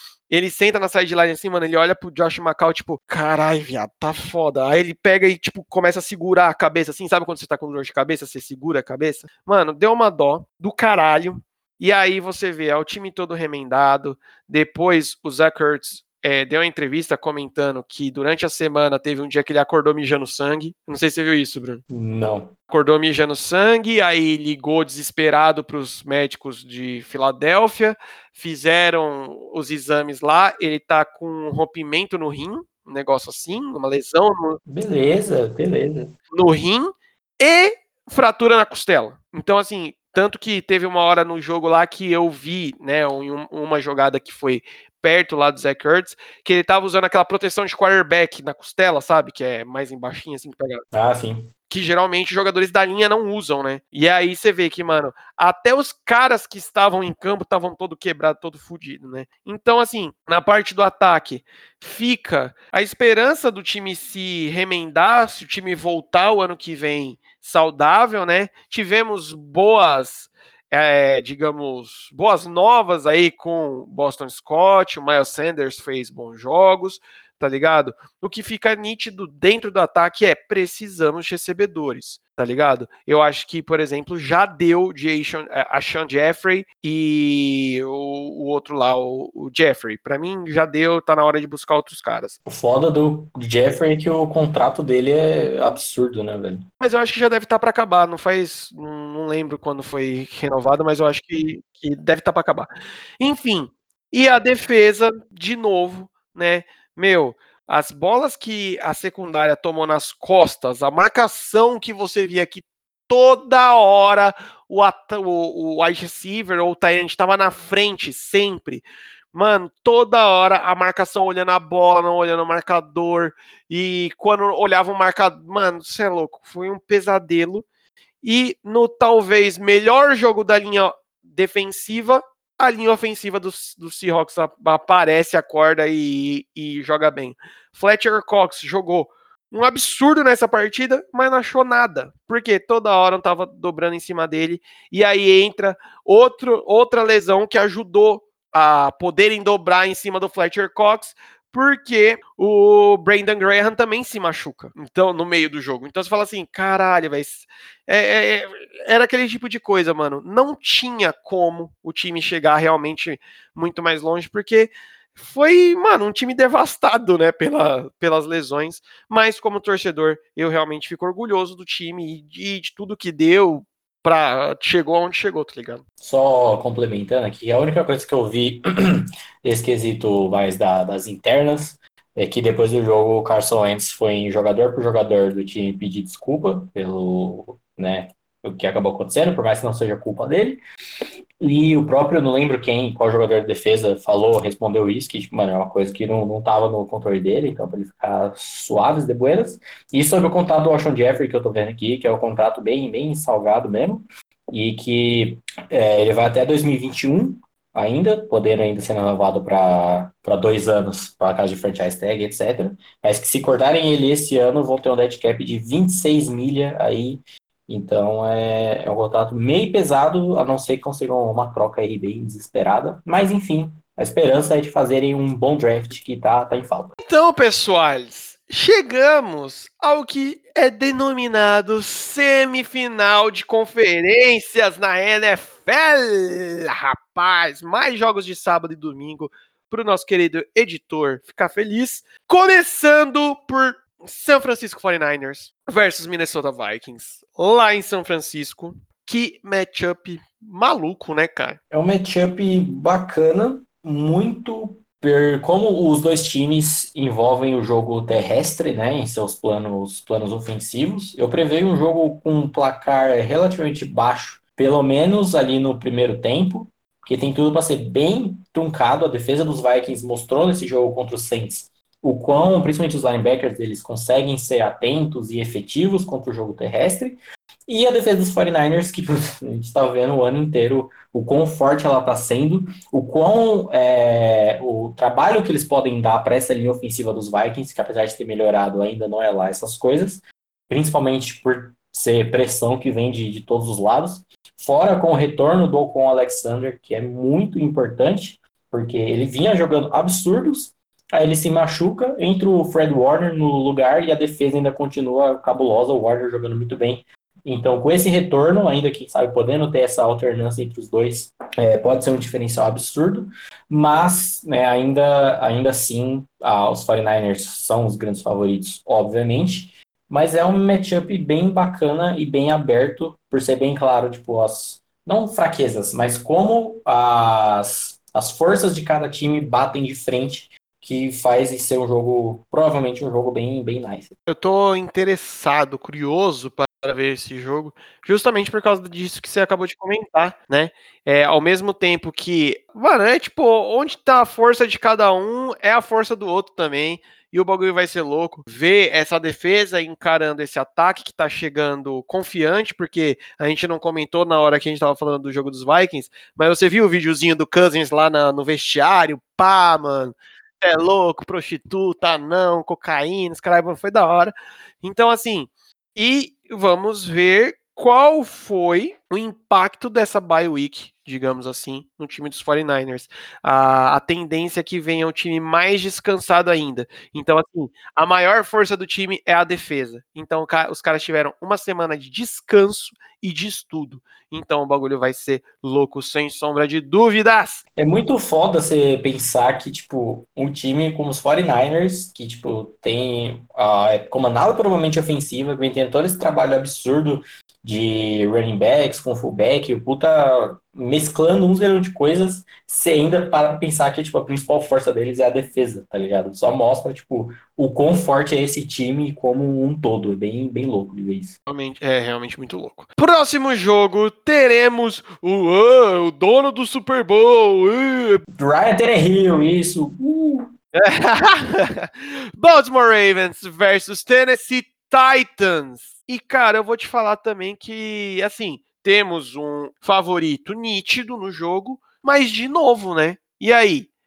Ele senta na sideline assim, mano, ele olha pro Josh McCall, tipo, carai, viado, tá foda. Aí ele pega e, tipo, começa a segurar a cabeça, assim, sabe quando você tá com dor de cabeça, você segura a cabeça? Mano, deu uma dó do caralho. E aí você vê, é o time todo remendado. Depois o Zach Ertz é, deu uma entrevista comentando que durante a semana teve um dia que ele acordou mijando sangue. Não sei se você viu isso, Bruno. Não. Acordou mijando sangue, aí ligou desesperado para os médicos de Filadélfia, fizeram os exames lá. Ele tá com um rompimento no rim, um negócio assim, uma lesão. No, beleza, beleza. No rim e fratura na costela. Então, assim, tanto que teve uma hora no jogo lá que eu vi, né, uma jogada que foi perto lá do Zach Ertz, que ele tava usando aquela proteção de quarterback na costela, sabe? Que é mais embaixinho, assim, que pega. Ah, sim. Que geralmente os jogadores da linha não usam, né? E aí você vê que, mano, até os caras que estavam em campo estavam todo quebrado, todo fudido, né? Então, assim, na parte do ataque, fica a esperança do time se remendar, se o time voltar o ano que vem saudável, né? Tivemos boas é, digamos, boas novas aí com Boston Scott, o Miles Sanders fez bons jogos, tá ligado? O que fica nítido dentro do ataque é precisamos de recebedores, tá ligado? Eu acho que, por exemplo, já deu de a Sean Jeffrey e o, o outro lá, o, o Jeffrey. Para mim, já deu, tá na hora de buscar outros caras. O foda do Jeffrey é que o contrato dele é absurdo, né, velho? Mas eu acho que já deve estar tá para acabar. Não faz. Não lembro quando foi renovado, mas eu acho que, que deve estar tá para acabar. Enfim. E a defesa, de novo, né? Meu, as bolas que a secundária tomou nas costas, a marcação que você via que toda hora o, o, o wide receiver ou o Tyrant estava na frente, sempre. Mano, toda hora a marcação olhando a bola, não olhando o marcador. E quando olhava o marcador. Mano, você é louco. Foi um pesadelo. E no talvez melhor jogo da linha defensiva, a linha ofensiva dos do Seahawks aparece, acorda e, e joga bem. Fletcher Cox jogou um absurdo nessa partida, mas não achou nada, porque toda hora não tava dobrando em cima dele, e aí entra outro, outra lesão que ajudou a poderem dobrar em cima do Fletcher Cox, porque o Brandon Graham também se machuca, então no meio do jogo. Então você fala assim, caralho, vai é, é, é, era aquele tipo de coisa, mano. Não tinha como o time chegar realmente muito mais longe, porque foi, mano, um time devastado, né, pela, pelas lesões. Mas como torcedor, eu realmente fico orgulhoso do time e de, de tudo que deu pra chegou aonde chegou, tá ligado? Só complementando aqui, a única coisa que eu vi esse quesito mais da, das internas é que depois do jogo o Carson Wentz foi jogador por jogador do time pedir desculpa pelo, né, o que acabou acontecendo, por mais que não seja culpa dele. E o próprio, não lembro quem, qual jogador de defesa falou, respondeu isso, que, tipo, mano, é uma coisa que não, não tava no controle dele, então para ele ficar suaves de buenas. E sobre o contrato do Washington Jeffrey, que eu tô vendo aqui, que é um contrato bem, bem salgado mesmo, e que é, ele vai até 2021 ainda, podendo ainda ser renovado para dois anos, para casa de franchise tag, etc. Mas que se cortarem ele esse ano, vão ter um dead cap de 26 milha aí então é, é um contrato meio pesado, a não ser que consigam uma troca aí bem desesperada. Mas enfim, a esperança é de fazerem um bom draft que tá, tá em falta. Então, pessoais, chegamos ao que é denominado semifinal de conferências na NFL. Rapaz, mais jogos de sábado e domingo para o nosso querido editor ficar feliz. Começando por São Francisco 49ers versus Minnesota Vikings, lá em São Francisco. Que matchup maluco, né, cara? É um matchup bacana, muito como os dois times envolvem o jogo terrestre, né, em seus planos, planos ofensivos, eu prevejo um jogo com um placar relativamente baixo, pelo menos ali no primeiro tempo, porque tem tudo para ser bem truncado. A defesa dos Vikings mostrou nesse jogo contra os Saints o quão, principalmente os linebackers, eles conseguem ser atentos e efetivos contra o jogo terrestre. E a defesa dos 49ers, que a gente está vendo o ano inteiro o quão forte ela está sendo, o quão é, o trabalho que eles podem dar para essa linha ofensiva dos Vikings, que apesar de ter melhorado, ainda não é lá essas coisas, principalmente por ser pressão que vem de, de todos os lados. Fora com o retorno do Ocon Alexander, que é muito importante, porque ele vinha jogando absurdos, Aí ele se machuca, entra o Fred Warner no lugar e a defesa ainda continua cabulosa, o Warner jogando muito bem. Então, com esse retorno, ainda que sabe, podendo ter essa alternância entre os dois, é, pode ser um diferencial absurdo, mas né, ainda, ainda assim, ah, os 49ers são os grandes favoritos, obviamente, mas é um matchup bem bacana e bem aberto, por ser bem claro, tipo, as, não fraquezas, mas como as, as forças de cada time batem de frente que faz ser um jogo, provavelmente um jogo bem, bem nice. Eu tô interessado, curioso para ver esse jogo, justamente por causa disso que você acabou de comentar, né? É, ao mesmo tempo que, mano, é tipo, onde tá a força de cada um é a força do outro também. E o bagulho vai ser louco. Ver essa defesa encarando esse ataque que tá chegando confiante, porque a gente não comentou na hora que a gente tava falando do jogo dos Vikings, mas você viu o videozinho do Cousins lá na, no vestiário? Pá, mano é louco, prostituta, não, cocaína, caralho, foi da hora. Então, assim, e vamos ver qual foi o impacto dessa bye week, digamos assim, no time dos 49ers. A, a tendência é que venha um time mais descansado ainda. Então, assim, a maior força do time é a defesa. Então, os caras tiveram uma semana de descanso e de estudo. Então, o bagulho vai ser louco, sem sombra de dúvidas. É muito foda você pensar que, tipo, um time como os 49ers, que, tipo, tem. Uh, é comandado provavelmente ofensiva, vem tendo todo esse trabalho absurdo de running backs com fullback, o puta mesclando um zero de coisas, você ainda para pensar que tipo, a principal força deles é a defesa, tá ligado? Só mostra tipo, o quão forte é esse time como um todo. É bem, bem louco de vez. Realmente, é realmente muito louco. Próximo jogo, teremos o, uh, o dono do Super Bowl. Uh. Ryan Tannehill, isso. Uh. Baltimore Ravens versus Tennessee Titans. E, cara, eu vou te falar também que, assim, temos um favorito nítido no jogo, mas de novo, né? E aí?